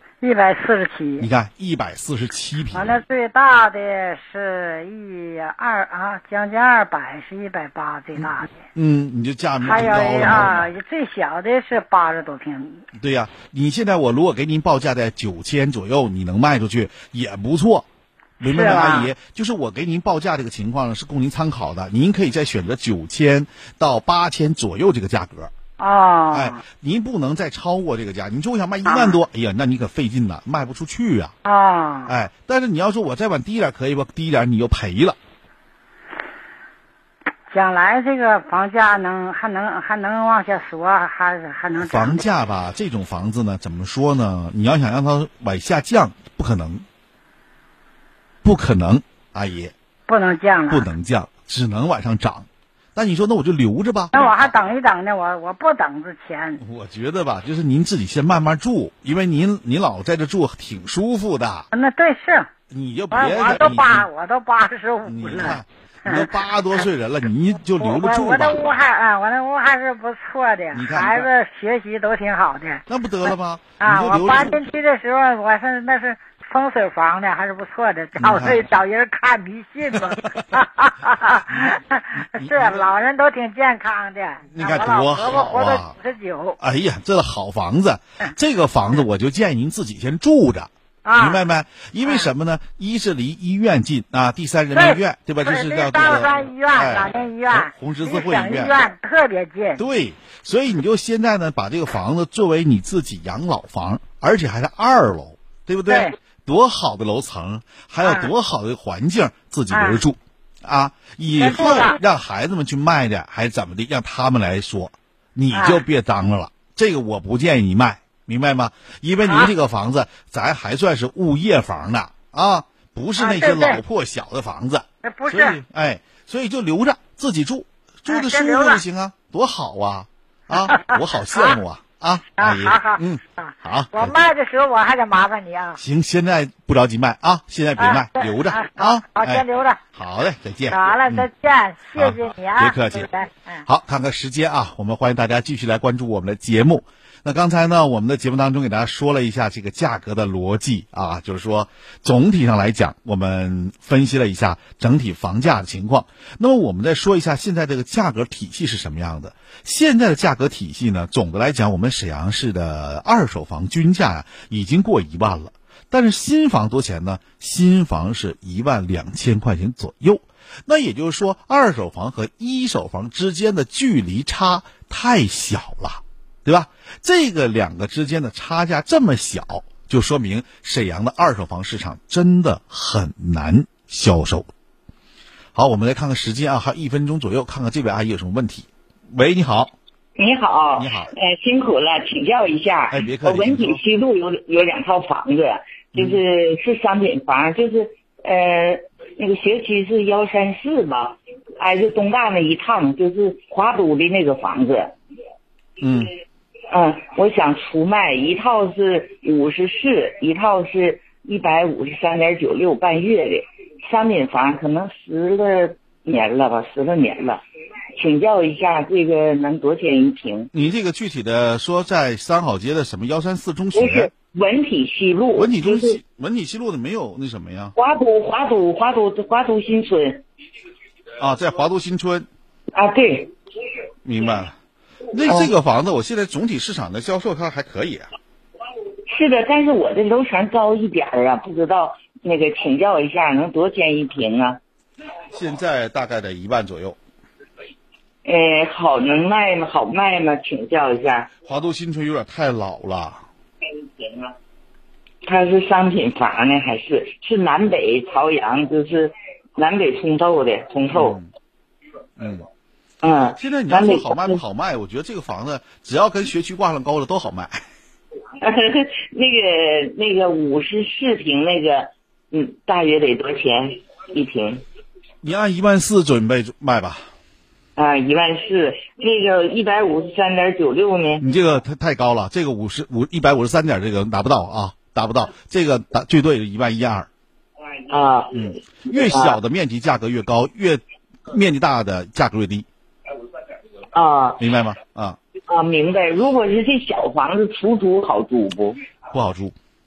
一百四十七。你看一百四十七平，完了，最大的是一二啊，将近二百，是一百八最大的。嗯，你就价面还有。啊，最小的是八十多平米。对呀、你现在我如果给您报价在九千左右，你能卖出去也不错，明白没，是吧阿姨？就是我给您报价这个情况呢，是供您参考的，您可以再选择九千到八千左右这个价格。哦，哎，您不能再超过这个价。你说我想卖一万多，哎呀，那你可费劲了，卖不出去呀、啊，哎，但是你要说我再往低一点可以吧？低一点你就赔了。将来这个房价能还能还能往下说，还还能房价吧，这种房子呢，怎么说呢？你要想让它往下降，不可能，不可能，阿姨。不能降了。不能降，只能往上涨。那你说，那我就留着吧。那我还等一等呢，我我不等这钱。我觉得吧，就是您自己先慢慢住，因为您您老在这住挺舒服的，那对是，你就别我我都八，我都八十五了。，你都八十多岁人了，你就留着住吧我我那。屋还啊，我那屋还是不错的孩子学习都挺好的。那不得了吗？啊，我留着住。搬进去的时候，我是那是风水房的，还是不错的，找找人看迷信嘛。是老人都挺健康的。你看多好啊九十九。哎呀，这好房子，这个房子我就建议您自己先住着。啊明白没？因为什么呢？一是离医院近啊，第三人民医院对吧？这是叫这大个山医院、哎老年医院、红十字会省医院特别近。对，所以你就现在呢，把这个房子作为你自己养老房，而且还是二楼，对不对？对多好的楼层，还有多好的环境，自己留着住，啊，以后让孩子们去卖的，还是怎么的，让他们来说，你就别当着了。这个我不建议你卖，明白吗？因为您这个房子，咱还算是物业房呢，啊，不是那些老破小的房子。不所以是，哎，所以就留着自己住，住的舒服就行啊，多好啊！啊，我好羡慕啊！啊，啊好好，嗯，啊好，我卖的时候我还得麻烦你啊。行，现在不着急卖啊，现在别卖，留着啊啊。好，哎先留着。好嘞，再见。好了，嗯再见，谢谢你啊。别客气。好，看看时间啊，我们欢迎大家继续来关注我们的节目。那刚才呢，我们的节目当中给大家说了一下这个价格的逻辑啊，就是说总体上来讲，我们分析了一下整体房价的情况。那么我们再说一下现在这个价格体系是什么样的？现在的价格体系呢，总的来讲，我们沈阳市的二手房均价呀、已经过一万了。但是新房多钱呢？新房是一万两千块钱左右。那也就是说，二手房和一手房之间的距离差太小了，对吧？这个两个之间的差价这么小，就说明沈阳的二手房市场真的很难销售。好，我们来看看时间啊，还有一分钟左右，看看这位阿姨有什么问题。喂，你好，你好，你好。呃，辛苦了，请教一下，哎别客气我文体西路有有两套房子，就是、是商品房，就是呃那个学区是幺三四吧，挨着东大那一趟，就是华都的那个房子，嗯，嗯、我想出卖，一套是五十四，一套是一百五十三点九六半月的。商品房，可能十来年了吧，十来年了，请教一下这个能多少钱一平？你这个具体的说在三好街的什么幺三四中学不是学，文体西路，文体中就是文体西路的没有那什么呀？华都华都华都华都新村啊，在华都新村。啊，对，明白了。那这个房子，我现在总体市场的销售它还可以啊。是的，但是我这楼层高一点儿啊，不知道那个请教一下，能多少钱一平啊？现在大概在一万左右。呃，好能卖吗？好卖吗？请教一下。华都新村有点太老了，它是商品房呢，还是是南北朝阳，就是南北通透的通透？嗯。嗯，现在你要南北说好卖不好卖，我觉得这个房子只要跟学区挂上钩了都好卖。那个那个五十四平那个嗯，大约得多少钱一平？你按一万四准备卖吧。啊，一万四，那个一百五十三点九六呢？你这个太太高了，这个五十五一百五十三点这个达不到啊，达不到，这个达最多也就一万一二。啊，嗯，越小的面积价格越高，越面积大的价格越低。啊，明白吗？啊啊，明白。如果是这小房子出租好租不？不好租，